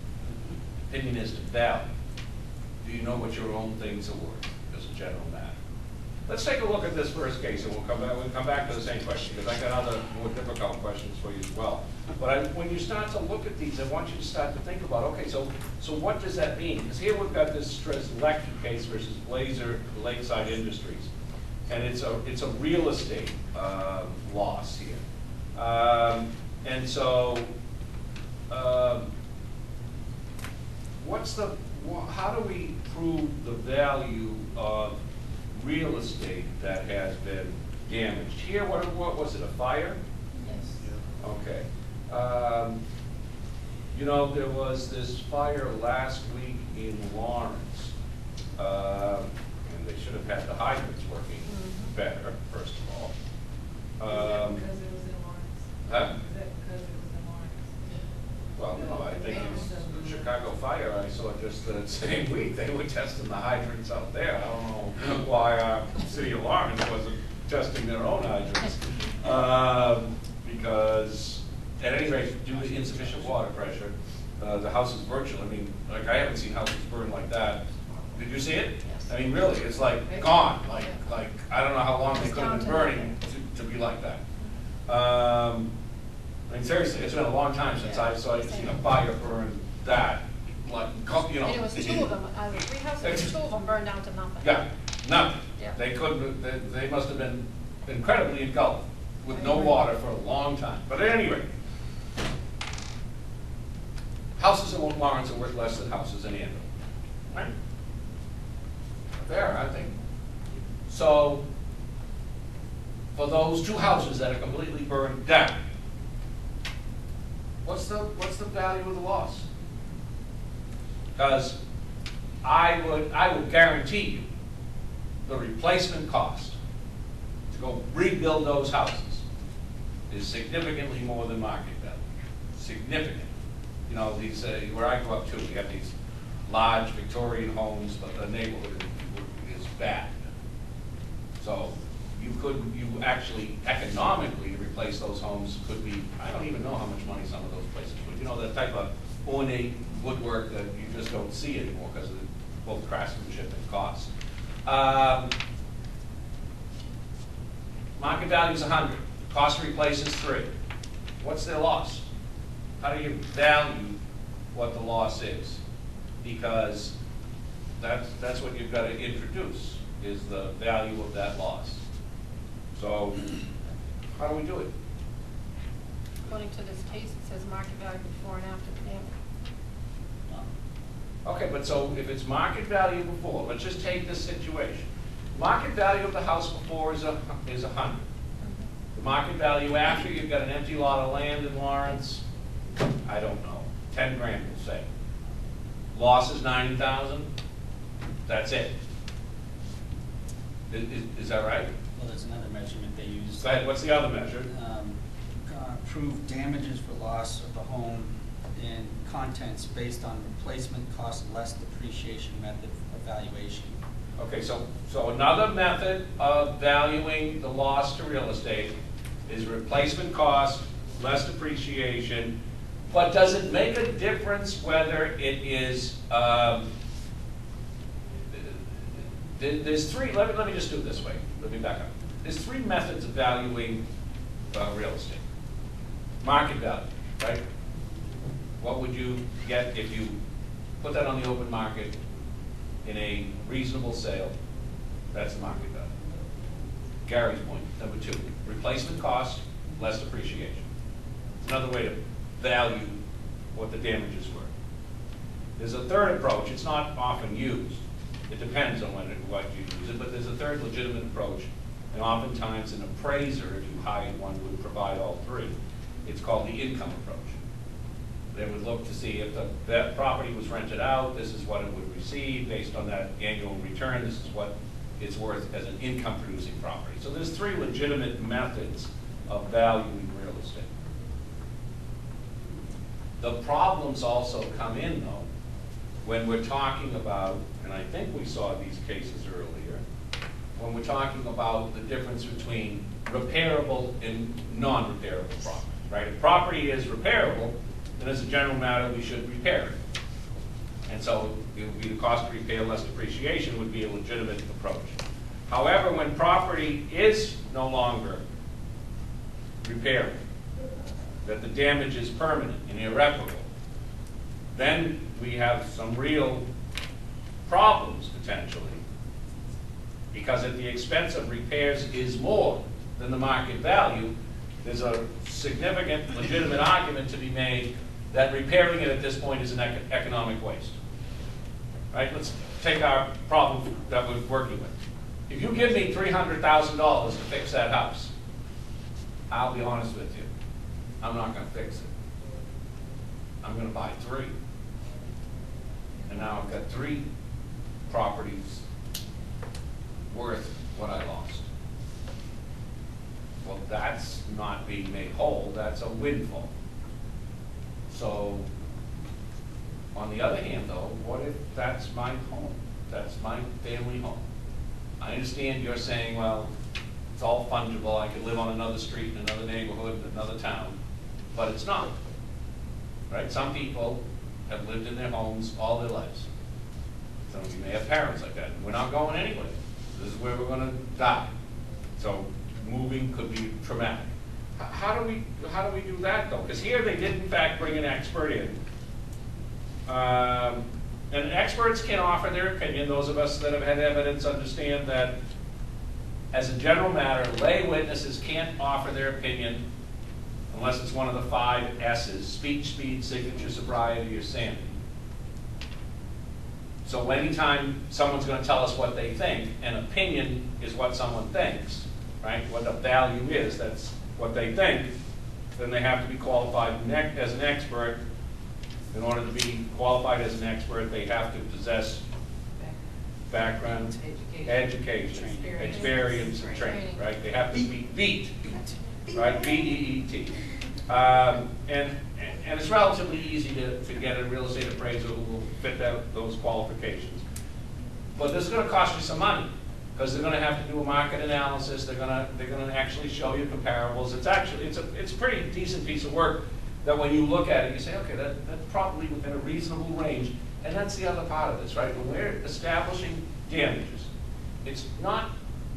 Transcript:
Opinion is to value. Do you know what your own things are worth, as a general matter? Let's take a look at this first case, and we'll come back, we'll come back to the same question, because I got other more difficult questions for you as well. But I, when you start to look at these, I want you to start to think about, okay, so, so what does that mean? Because here we've got this Strzelecki case versus Blazer Lakeside Industries. And it's a, it's a real estate, uh, loss here. Um, And so, um, what's the, wha- how do we prove the value of real estate that has been damaged? Here, what, what was it, a fire? Yes. Okay. Um, You know, there was this fire last week in Lawrence. um, And they should have had the hydrants working Mhm. better, first of all. Um, because it was in Lawrence? Huh? Is that because it was in Lawrence? Well, no, I think it's the Chicago fire, I saw just the same week, they were testing the hydrants out there. I don't know why our city of Lawrence wasn't testing their own hydrants. Um, Because, at any rate, due to insufficient water pressure, uh, the house is virtual, I mean, like, I haven't seen houses burn like that. Did you see it? Yes. I mean, really, it's like gone, like, like, I don't know how long they It's could have been down to burning to, to be like that. Um, I mean, seriously, it's been a long time since I saw, seen a fire burn that, like, co- you know. And it was two of them, of three houses, two of them burned down to nothing. Yeah, nothing. Yeah. They couldn't, they, they must have been incredibly engulfed with no water for a long time. But at any rate, houses in Lawrence are worth less than houses in Andover. Right? Fair, I think. So, for those two houses that are completely burned down, what's the, what's the value of the loss? Because I would, I would guarantee you, the replacement cost to go rebuild those houses is significantly more than market value, significant. You know, these, uh, where I grew up too, we have these large Victorian homes, but the neighborhood is bad. So you could, you actually economically replace those homes could be, I don't even know how much money some of those places would. You know, that type of ornate woodwork that you just don't see anymore because of both craftsmanship and cost. Um, Market value is hundred, cost to replace is three. What's their loss? How do you value what the loss is? Because that's, that's what you've got to introduce, is the value of that loss. So, how do we do it? According to this case, it says market value before and after the damage. Okay, but so if it's market value before, let's just take this situation. Market value of the house before is a, is a hundred. Mm-hmm. The market value after, you've got an empty lot of land in Lawrence, I don't know, ten grand, we'll say. Loss is ninety thousand, that's it. Is, is- is that right? Well, there's another measurement they use. Go ahead, what's the other measure? Um, uh, Prove damages for loss of the home and contents based on replacement cost less depreciation method of valuation. Okay, so, so another method of valuing the loss to real estate is replacement cost, less depreciation. But does it make a difference whether it is, um, there's three, let me, let me just do it this way, let me back up. There's three methods of valuing, uh, real estate. Market value, right? What would you get if you put that on the open market in a reasonable sale? That's the market value. Gary's point, number two, replacement cost, less depreciation. It's another way to value what the damages were. There's a third approach, it's not often used. It depends on when, it- what you use it, but there's a third legitimate approach. And oftentimes an appraiser, if you hired one, would provide all three. It's called the income approach. They would look to see if the, that property was rented out, this is what it would receive, based on that annual return, this is what it's worth as an income producing property. So there's three legitimate methods of valuing real estate. The problems also come in though, when we're talking about, and I think we saw these cases earlier, when we're talking about the difference between repairable and non-repairable property, right? If property is repairable, then as a general matter, we should repair it. And so it would be the cost of repair less depreciation would be a legitimate approach. However, when property is no longer repairable, that the damage is permanent and irreparable, then we have some real problems potentially. Because at the expense of repairs is more than the market value, there's a significant legitimate argument to be made that repairing it at this point is an ec- economic waste. Right, let's take our problem that we're working with. If you give me three hundred thousand dollars to fix that house, I'll be honest with you, I'm not gonna fix it. I'm gonna buy three. And now I've got three properties worth what I lost. Well, that's not being made whole, that's a windfall. So, on the other hand though, what if that's my home, that's my family home? I understand you're saying, well, it's all fungible, I could live on another street in another neighborhood, in another town, but it's not. Right, some people have lived in their homes all their lives. Some of you may have parents like that, we're not going anywhere, this is where we're gonna die. So, moving could be traumatic. How do we, how do we do that though? Because here they did in fact bring an expert in. Um, And experts can offer their opinion, those of us that have had evidence understand that as a general matter, lay witnesses can't offer their opinion unless it's one of the five S's, speech, speed, signature, sobriety, or sanity. So anytime someone's gonna tell us what they think, an opinion is what someone thinks, right? What the value is, that's what they think, then they have to be qualified as an expert. In order to be qualified as an expert, they have to possess background, Education. education, Experience. experience, and training, Training. right? They have to be beat, right, B-E-E-T. Um, And, and it's relatively easy to, to get a real estate appraiser who will fit that, those qualifications. But this is gonna cost you some money, because they're gonna have to do a market analysis, they're gonna, they're gonna actually show you comparables. It's actually, it's a, it's a pretty decent piece of work, that when you look at it, you say, okay, that, that's probably within a reasonable range. And that's the other part of this, right? When we're establishing damages, it's not